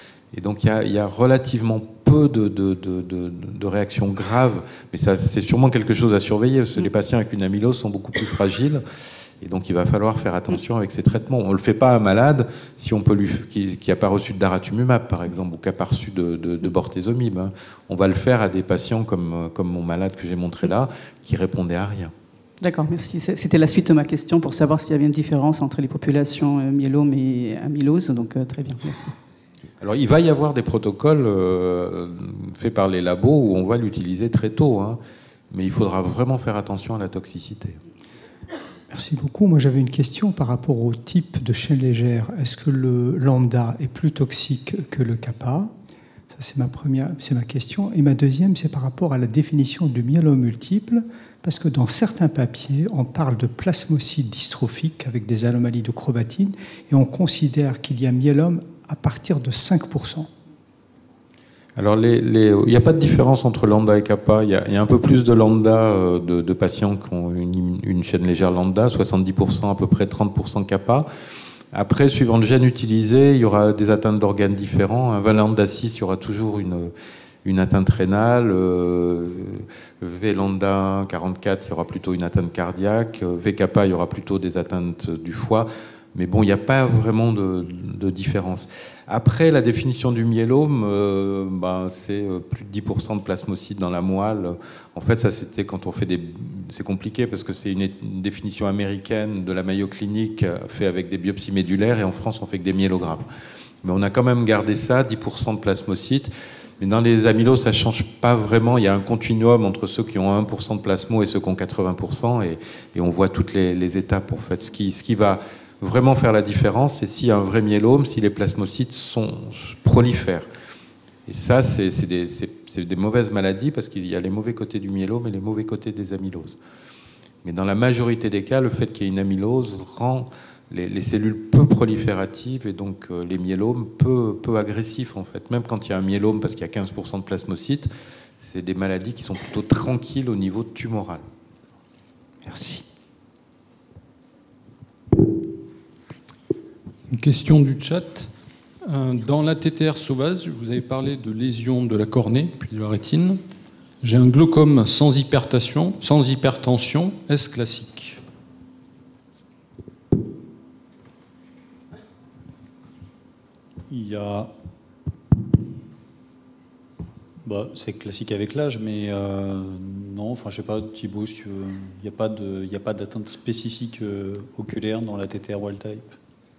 Et donc il y a, relativement peu de, réactions graves, mais c'est sûrement quelque chose à surveiller, parce que les patients avec une amylose sont beaucoup plus fragiles. Et donc il va falloir faire attention avec ces traitements. On ne le fait pas à un malade si on peut lui, qui n'a pas reçu de daratumumab, par exemple, ou qui n'a pas reçu de, de, bortezomib. Hein. On va le faire à des patients comme, comme mon malade que j'ai montré là, qui répondait à rien. D'accord, merci. C'était la suite de ma question pour savoir s'il y avait une différence entre les populations euh, myélome et amylose. Donc euh, très bien, merci. Alors il va y avoir des protocoles euh, faits par les labos où on va l'utiliser très tôt, hein. mais il faudra vraiment faire attention à la toxicité. Merci beaucoup. Moi j'avais une question par rapport au type de chaîne légère. Est-ce que le lambda est plus toxique que le kappa? Ça c'est ma première, c'est ma question. Et ma deuxième, c'est par rapport à la définition du myélome multiple parce que dans certains papiers, on parle de plasmocytes dystrophiques avec des anomalies de chromatine, et on considère qu'il y a myélome à partir de 5%. Alors, il n'y a pas de différence entre lambda et kappa. Il y, a, un peu plus de lambda euh, de, patients qui ont une, chaîne légère lambda, 70% à peu près, 30% kappa. Après, suivant le gène utilisé, il y aura des atteintes d'organes différents. Un lambda 6, il y aura toujours une, atteinte rénale. Euh, v lambda 44, il y aura plutôt une atteinte cardiaque. V kappa, il y aura plutôt des atteintes du foie. Mais bon, il n'y a pas vraiment de, différence. Après, la définition du myélome, euh, ben, c'est euh, plus de 10% de plasmocytes dans la moelle. En fait, ça, c'était quand on fait des. C'est compliqué parce que c'est une, définition américaine de la Mayo Clinique fait avec des biopsies médulaires et en France, on fait que des myélogrammes. Mais on a quand même gardé ça, 10% de plasmocytes. Mais dans les amyloses, ça ne change pas vraiment. Il y a un continuum entre ceux qui ont 1% de plasmo et ceux qui ont 80%. Et, on voit toutes les, étapes, en fait. Ce qui va vraiment faire la différence, c'est s'il y a un vrai myélome, si les plasmocytes sont, prolifèrent. Et ça, c'est des, mauvaises maladies parce qu'il y a les mauvais côtés du myélome et les mauvais côtés des amyloses. Mais dans la majorité des cas, le fait qu'il y ait une amylose rend les, cellules peu prolifératives et donc euh, les myélomes peu agressifs en fait. Même quand il y a un myélome parce qu'il y a 15% de plasmocytes, c'est des maladies qui sont plutôt tranquilles au niveau tumoral. Merci. Une question du chat. Euh, dans la TTR sauvage, vous avez parlé de lésions de la cornée puis de la rétine. J'ai un glaucome sans hypertension. Sans hypertension, est-ce classique? Il y a. Bah, c'est classique avec l'âge, mais euh, non, enfin, je sais pas, Thibaut, si tu. Il n'y a pas d'atteinte spécifique euh, oculaire dans la TTR wild type